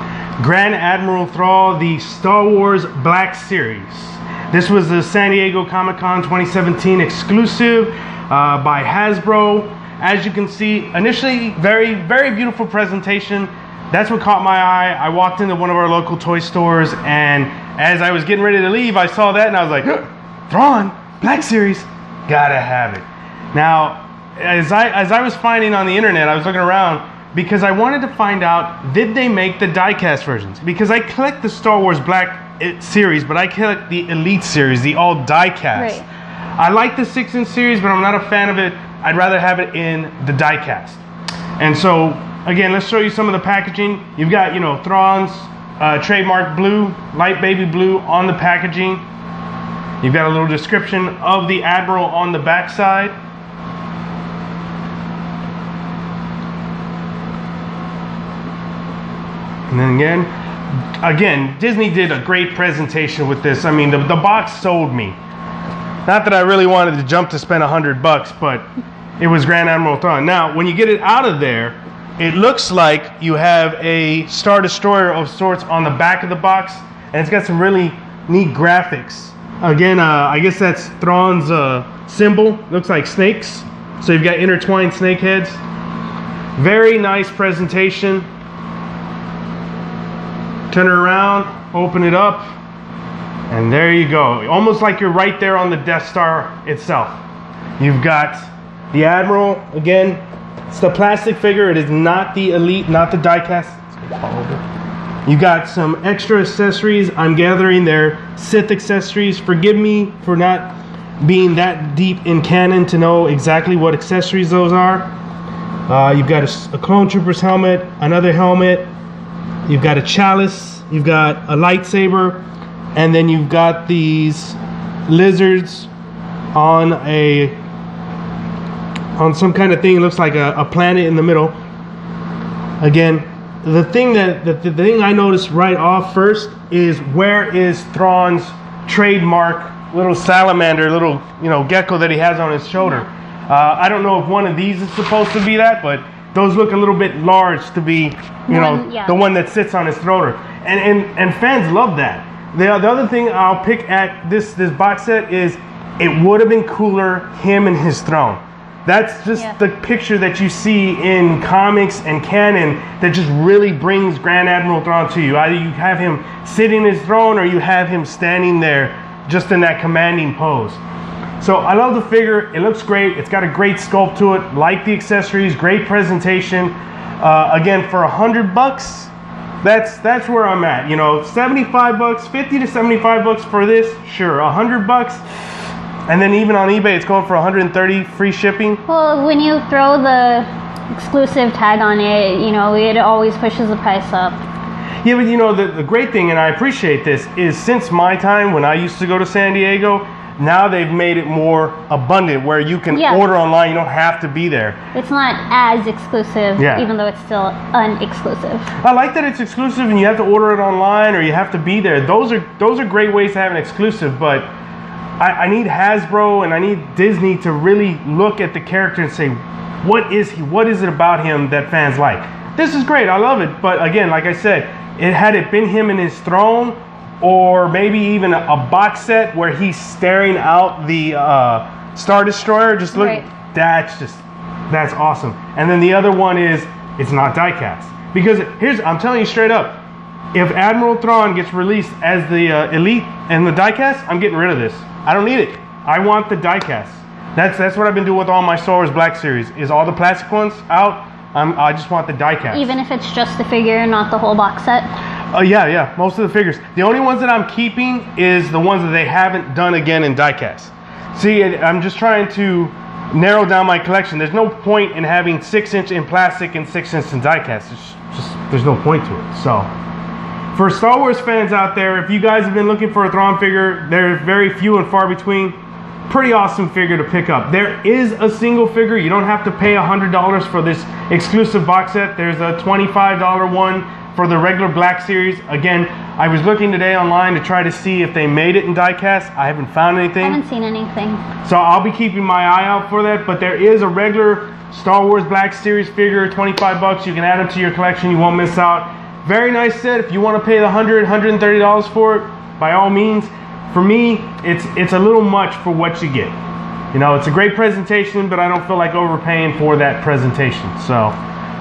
Grand Admiral Thrawn, the Star Wars Black Series. This was the San Diego Comic Con 2017 exclusive uh, by Hasbro. As you can see, initially very, very beautiful presentation. That's what caught my eye. I walked into one of our local toy stores, and as I was getting ready to leave, I saw that and I was like, Thrawn, Black Series, gotta have it. Now, as I as I was finding on the internet, I was looking around because I wanted to find out did they make the diecast versions? Because I collect the Star Wars Black eh, series, but I collect the Elite series, the all diecast. Right. I like the six inch series, but I'm not a fan of it. I'd rather have it in the diecast. And so again, let's show you some of the packaging. You've got you know Thrawn's uh, trademark blue, light baby blue on the packaging. You've got a little description of the Admiral on the backside. And then again, again, Disney did a great presentation with this. I mean, the, the box sold me. Not that I really wanted to jump to spend a hundred bucks, but it was Grand Admiral Thrawn. Now, when you get it out of there, it looks like you have a Star Destroyer of sorts on the back of the box, and it's got some really neat graphics. Again, uh, I guess that's Thrawn's uh, symbol. Looks like snakes. So you've got intertwined snake heads. Very nice presentation turn it around, open it up, and there you go. Almost like you're right there on the Death Star itself. You've got the Admiral, again, it's the plastic figure. It is not the Elite, not the diecast. You got some extra accessories. I'm gathering they're Sith accessories. Forgive me for not being that deep in canon to know exactly what accessories those are. Uh, you've got a, a Clone Troopers helmet, another helmet, You've got a chalice, you've got a lightsaber, and then you've got these lizards on a on some kind of thing. It looks like a, a planet in the middle. Again, the thing that the, the thing I noticed right off first is where is Thrawn's trademark little salamander, little you know gecko that he has on his shoulder. Uh, I don't know if one of these is supposed to be that, but those look a little bit large to be, you know, yeah. the one that sits on his throater. And, and, and fans love that. The, the other thing I'll pick at this, this box set is it would have been cooler him and his throne. That's just Yeah. the picture that you see in comics and canon that just really brings Grand Admiral Thrawn to you. Either you have him sitting in his throne or you have him standing there just in that commanding pose. So I love the figure. It looks great. It's got a great sculpt to it. Like the accessories, great presentation. Uh, again, for a hundred bucks, that's that's where I'm at. You know, 75 bucks, 50 to 75 bucks for this, sure. A hundred bucks, and then even on eBay, it's going for 130 free shipping. well when you throw the exclusive tag on it, you know, it always pushes the price up. Yeah, but you know, the, the great thing, and I appreciate this, is since my time when I used to go to San Diego, now they've made it more abundant where you can Yeah. order online. You don't have to be there. It's not as exclusive, Yeah. even though it's still unexclusive. I like that it's exclusive and you have to order it online or you have to be there. Those are those are great ways to have an exclusive, but I, I need Hasbro and I need Disney to really look at the character and say, what is he? What is it about him that fans like? This is great. I love it. But again, like I said, it had it been him in his throne or maybe even a, a box set where he's staring out the uh, Star Destroyer. Just look. Right. That's just that's awesome. And then the other one is it's not diecast because here's I'm telling you straight up, if Admiral Thrawn gets released as the uh, elite and the diecast, I'm getting rid of this. I don't need it. I want the diecast. That's that's what I've been doing with all my Star Wars Black series. Is all the plastic ones out? I'm, I just want the diecast. Even if it's just the figure, not the whole box set. Oh yeah, yeah. Most of the figures. The only ones that I'm keeping is the ones that they haven't done again in diecast. See, I'm just trying to narrow down my collection. There's no point in having six inch in plastic and six inch in diecast. It's just there's no point to it. So, for Star Wars fans out there, if you guys have been looking for a Thrawn figure, they're very few and far between. Pretty awesome figure to pick up. There is a single figure. You don't have to pay $100 for this exclusive box set. There's a $25 one for the regular Black Series, again, I was looking today online to try to see if they made it in diecast. I haven't found I anything. haven't seen anything. So I'll be keeping my eye out for that. But there is a regular Star Wars Black Series figure, 25 bucks. You can add them to your collection. You won't miss out. Very nice set. If you want to pay the 100, 130 dollars for it, by all means. For me, it's it's a little much for what you get. You know, it's a great presentation, but I don't feel like overpaying for that presentation. So,